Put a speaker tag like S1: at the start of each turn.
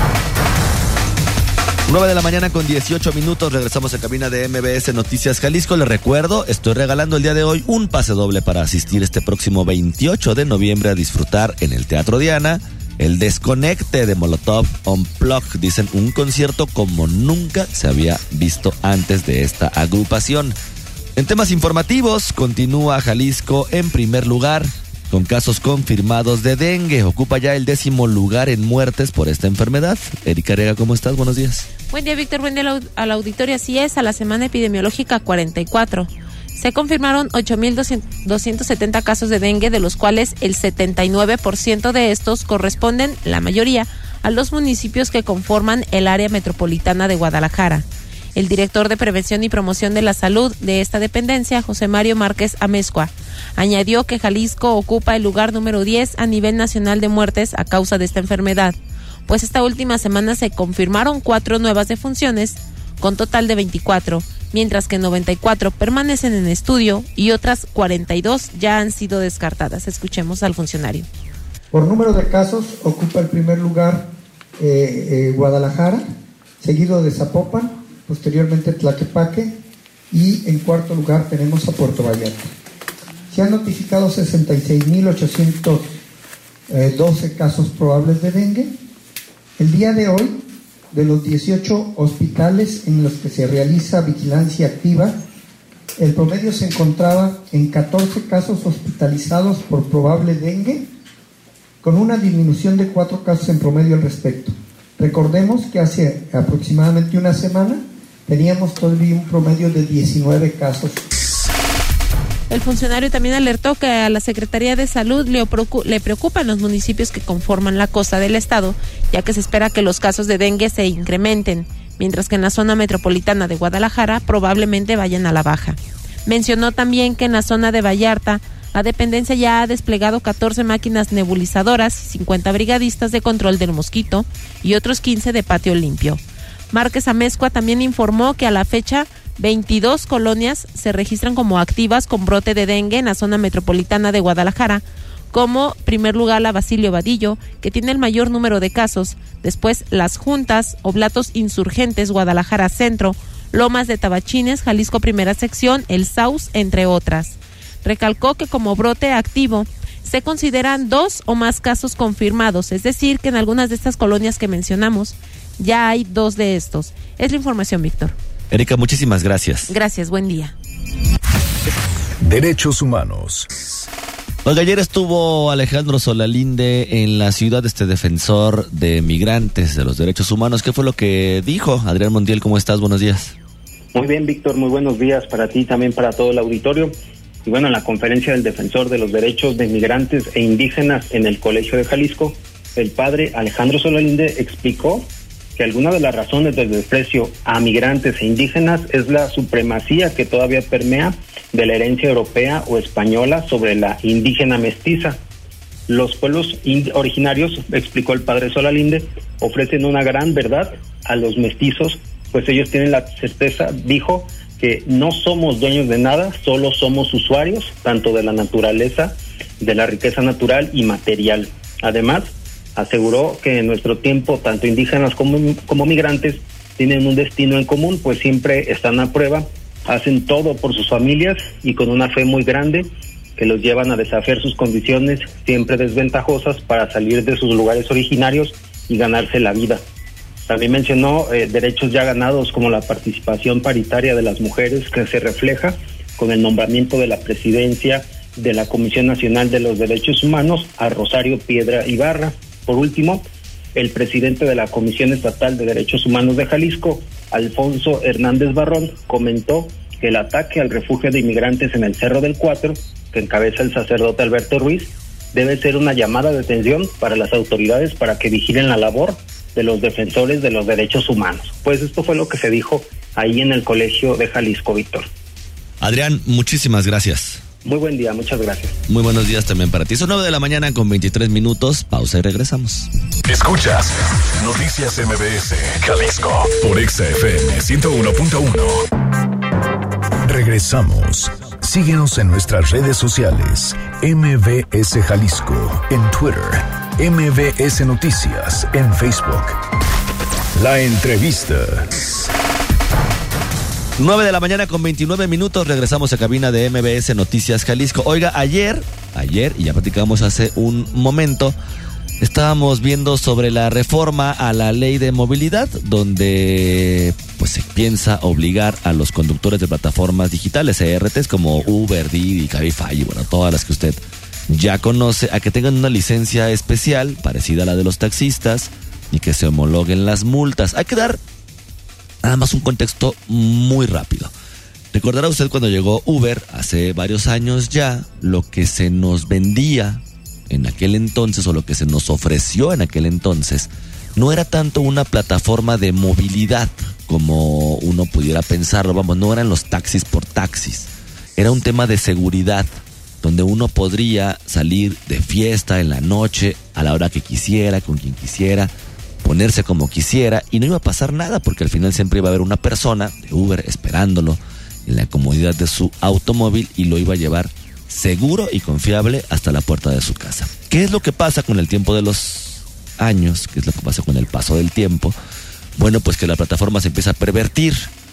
S1: 9 de la mañana con 18 minutos, regresamos a cabina de MBS Noticias Jalisco. Les recuerdo, estoy regalando el día de hoy un pase doble para asistir este próximo 28 de noviembre a disfrutar en el Teatro Diana el desconecte de Molotov Unplugged, dicen un concierto como nunca se había visto antes de esta agrupación. En temas informativos, continúa Jalisco en primer lugar con casos confirmados de dengue. Ocupa ya el décimo lugar en muertes por esta enfermedad. Erika Rega, ¿cómo estás? Buenos días.
S2: Buen día, Víctor. Buen día al auditorio. Así es, a la semana epidemiológica 44. Se confirmaron 8.270 casos de dengue, de los cuales el 79% de estos corresponden, la mayoría, a los municipios que conforman el área metropolitana de Guadalajara. El director de Prevención y Promoción de la Salud de esta dependencia, José Mario Márquez Amezcua, añadió que Jalisco ocupa el lugar número 10 a nivel nacional de muertes a causa de esta enfermedad, pues esta última semana se confirmaron cuatro nuevas defunciones, con total de 24, mientras que 94 permanecen en estudio y otras 42 ya han sido descartadas. Escuchemos al funcionario.
S3: Por número de casos ocupa el primer lugar eh, eh, Guadalajara, seguido de Zapopan, posteriormente Tlaquepaque y en cuarto lugar tenemos a Puerto Vallarta. Se han notificado 66.812 eh, casos probables de dengue. El día de hoy de los 18 hospitales en los que se realiza vigilancia activa, el promedio se encontraba en 14 casos hospitalizados por probable dengue, con una disminución de 4 casos en promedio al respecto. Recordemos que hace aproximadamente una semana teníamos todavía un promedio de 19 casos
S2: el funcionario también alertó que a la Secretaría de Salud le, le preocupan los municipios que conforman la costa del estado, ya que se espera que los casos de dengue se incrementen, mientras que en la zona metropolitana de Guadalajara probablemente vayan a la baja. Mencionó también que en la zona de Vallarta la dependencia ya ha desplegado 14 máquinas nebulizadoras, 50 brigadistas de control del mosquito y otros 15 de patio limpio. Márquez Amezcua también informó que a la fecha 22 colonias se registran como activas con brote de dengue en la zona metropolitana de Guadalajara, como primer lugar la Basilio Vadillo, que tiene el mayor número de casos, después Las Juntas, Oblatos Insurgentes, Guadalajara Centro, Lomas de Tabachines, Jalisco Primera Sección, El Saus, entre otras. Recalcó que como brote activo se consideran dos o más casos confirmados, es decir, que en algunas de estas colonias que mencionamos ya hay dos de estos. Es la información, Víctor.
S1: Erika, muchísimas gracias.
S2: Gracias, buen día.
S4: Derechos humanos.
S1: Oiga, ayer estuvo Alejandro Solalinde en la ciudad, este defensor de migrantes, de los derechos humanos. ¿Qué fue lo que dijo? Adrián Montiel, ¿cómo estás? Buenos días.
S5: Muy bien, Víctor, muy buenos días para ti, también para todo el auditorio. Y bueno, en la conferencia del defensor de los derechos de migrantes e indígenas en el Colegio de Jalisco, el padre Alejandro Solalinde explicó que alguna de las razones del desprecio a migrantes e indígenas es la supremacía que todavía permea de la herencia europea o española sobre la indígena mestiza. Los pueblos originarios, explicó el padre Solalinde, ofrecen una gran verdad a los mestizos, pues ellos tienen la certeza, dijo, que no somos dueños de nada, solo somos usuarios tanto de la naturaleza, de la riqueza natural y material. Además, aseguró que en nuestro tiempo, tanto indígenas como, como migrantes, tienen un destino en común, pues siempre están a prueba, hacen todo por sus familias y con una fe muy grande que los llevan a desafiar sus condiciones siempre desventajosas para salir de sus lugares originarios y ganarse la vida. También mencionó eh, derechos ya ganados como la participación paritaria de las mujeres que se refleja con el nombramiento de la presidencia de la Comisión Nacional de los Derechos Humanos a Rosario Piedra Ibarra. Por último, el presidente de la Comisión Estatal de Derechos Humanos de Jalisco, Alfonso Hernández Barrón, comentó que el ataque al refugio de inmigrantes en el Cerro del Cuatro, que encabeza el sacerdote Alberto Ruiz, debe ser una llamada de atención para las autoridades para que vigilen la labor de los defensores de los derechos humanos. Pues esto fue lo que se dijo ahí en el Colegio de Jalisco, Víctor.
S1: Adrián, muchísimas gracias.
S5: Muy buen día, muchas gracias.
S1: Muy buenos días también para ti. Son 9 de la mañana con 23 minutos. Pausa y regresamos.
S6: Escuchas Noticias MBS, Jalisco, por XFM 101.1.
S4: Regresamos. Síguenos en nuestras redes sociales. MBS Jalisco en Twitter. MBS Noticias en Facebook. La entrevista.
S1: 9 de la mañana con 29 minutos. Regresamos a cabina de MBS Noticias Jalisco. Oiga, ayer, ayer, y ya platicamos hace un momento, estábamos viendo sobre la reforma a la ley de movilidad, donde pues se piensa obligar a los conductores de plataformas digitales, ERTs como Uber, Didi, Cabify y bueno, todas las que usted ya conoce, a que tengan una licencia especial parecida a la de los taxistas y que se homologuen las multas. Hay que dar nada más un contexto muy rápido. Recordará usted cuando llegó Uber hace varios años ya, lo que se nos vendía en aquel entonces o lo que se nos ofreció en aquel entonces no era tanto una plataforma de movilidad como uno pudiera pensarlo, vamos, no eran los taxis por taxis, era un tema de seguridad donde uno podría salir de fiesta en la noche a la hora que quisiera, con quien quisiera, ponerse como quisiera y no iba a pasar nada porque al final siempre iba a haber una persona de Uber esperándolo en la comodidad de su automóvil y lo iba a llevar seguro y confiable hasta la puerta de su casa. ¿Qué es lo que pasa con el tiempo de los años? ¿Qué es lo que pasa con el paso del tiempo? Bueno, pues que la plataforma se empieza a pervertir